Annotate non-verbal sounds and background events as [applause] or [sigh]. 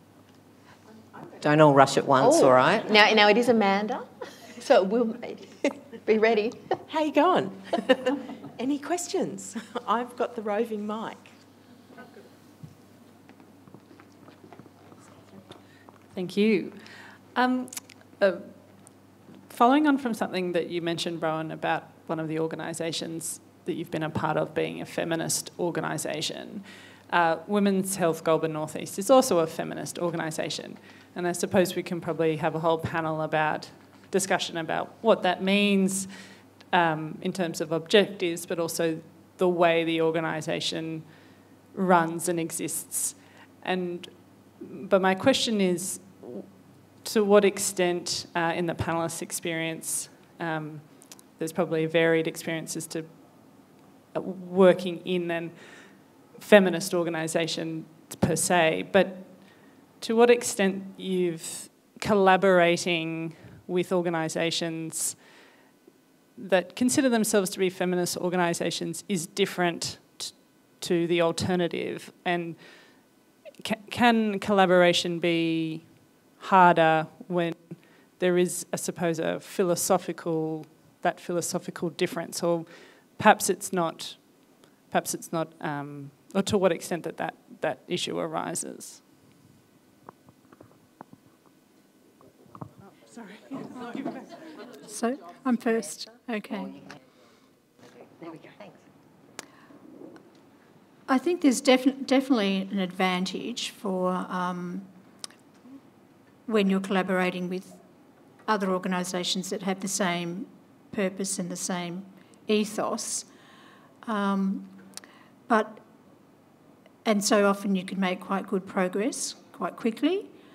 Don't all rush at once, oh. all right? Now, now it is Amanda, so we'll be ready. How you going? [laughs] any questions? I've got the roving mic. Thank you. Um, uh, following on from something that you mentioned, Rowan, about one of the organisations that you've been a part of being a feminist organisation. Uh, Women's Health Goulburn Northeast is also a feminist organisation, and I suppose we can probably have a whole panel about discussion about what that means um, in terms of objectives, but also the way the organisation runs and exists. And but my question is, to what extent uh, in the panelists' experience, um, there's probably varied experiences to working in an feminist organisation per se, but to what extent you've collaborating with organisations that consider themselves to be feminist organisations is different to the alternative, and ca- can collaboration be harder when there is, I suppose, a philosophical that philosophical difference, or perhaps it's not, perhaps it's not, um, or to what extent that that, that issue arises. sorry. [laughs] So I'm first. Okay. There we go. Thanks. I think there's defi- definitely an advantage for um, when you're collaborating with other organisations that have the same purpose and the same ethos. Um, but and so often you can make quite good progress quite quickly.